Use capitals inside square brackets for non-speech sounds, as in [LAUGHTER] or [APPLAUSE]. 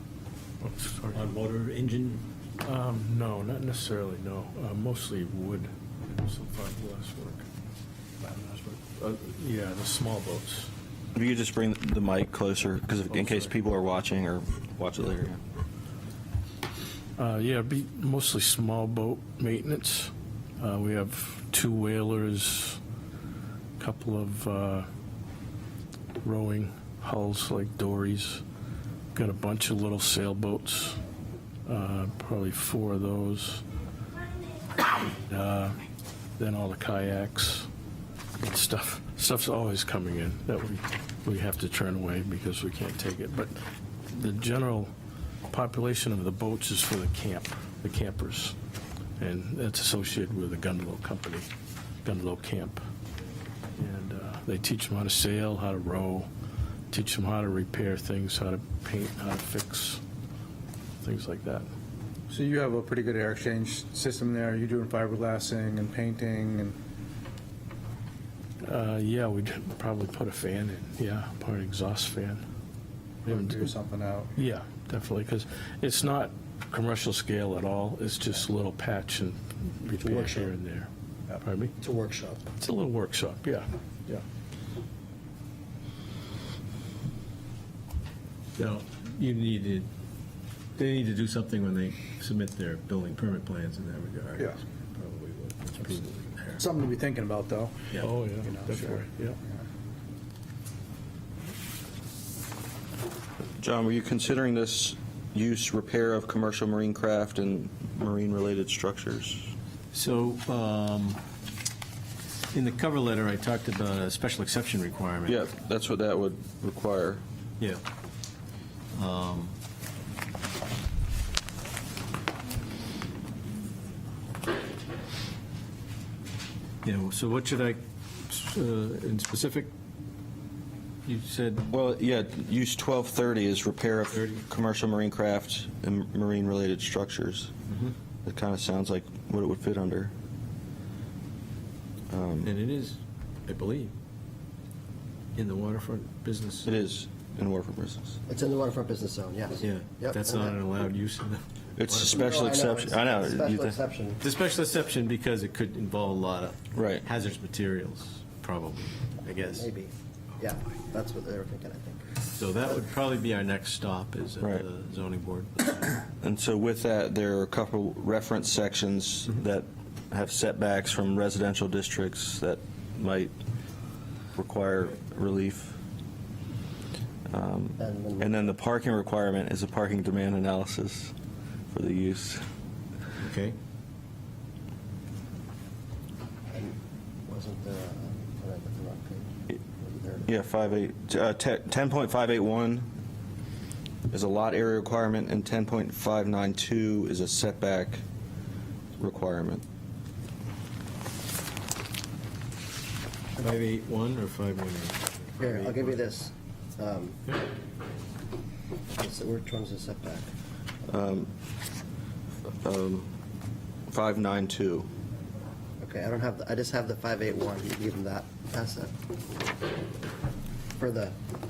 On motor engine? Um, no, not necessarily, no. Uh, mostly wood and some fiberglass work. Uh, yeah, the small boats. If you could just bring the mic closer, because in case people are watching or watch it later. Uh, yeah, it'd be mostly small boat maintenance. Uh, we have two whalers, a couple of uh, rowing hulls like dories, got a bunch of little sailboats, uh, probably four of those. [COUGHS] Uh, then all the kayaks and stuff. Stuff's always coming in that we, we have to turn away because we can't take it. But the general population of the boats is for the camp, the campers. And that's associated with the Gundalow Company, Gundalow Camp. And uh, they teach them how to sail, how to row, teach them how to repair things, how to paint, how to fix, things like that. So you have a pretty good air exchange system there. You're doing fiberglassing and painting and, Uh, Yeah, we'd probably put a fan in, yeah, put an exhaust fan. We haven't- do something out. Yeah, definitely, because it's not commercial scale at all, it's just a little patch and repair workshop. here and there. Pardon me? It's a workshop. It's a little workshop, yeah, yeah. Now, you need to, they need to do something when they submit their building permit plans in that regard. Yeah. That's Probably what's prudent there. Something to be thinking about, though. Yeah. Oh, yeah, You know, definitely, yeah. John, were you considering this use repair of commercial marine craft and marine-related structures? So, um, in the cover letter, I talked about a special exception requirement. Yeah, that's what that would require. Yeah. Um, You know, so what should I, uh, in specific, you said Well, yeah, use 1230 is repair of 30. commercial marine craft and marine-related structures. That kind of sounds like what it would fit under. And it is, I believe, in the waterfront business. It is in Waterford Business. It's in the waterfront business zone, yes. Yeah, Yep, that's and not that- an allowed use in the. It's a No, special know, exception, it's- Oh, I know. it's a you Special thi- exception. The special exception because it could involve a lot of. Right. Hazardous materials, probably, I guess. Maybe. Yeah, that's what they were thinking, I think. So that would probably be our next stop is at Right. the zoning board. And so with that, there are a couple reference sections Mm-hmm. that have setbacks from residential districts that might require relief. And then And then the parking requirement is a parking demand analysis for the use. Okay? wasn't there, uh, what I put the wrong page? Wasn't there- Yeah, 58, uh, te- 10.581 is a lot area requirement, and 10.592 is a setback requirement. Five eight one or five one eight? Here, I'll give you this. Um, so Which one's the setback? 592. Okay, I don't have, the- I just have the 581, you give them that, that's it. For the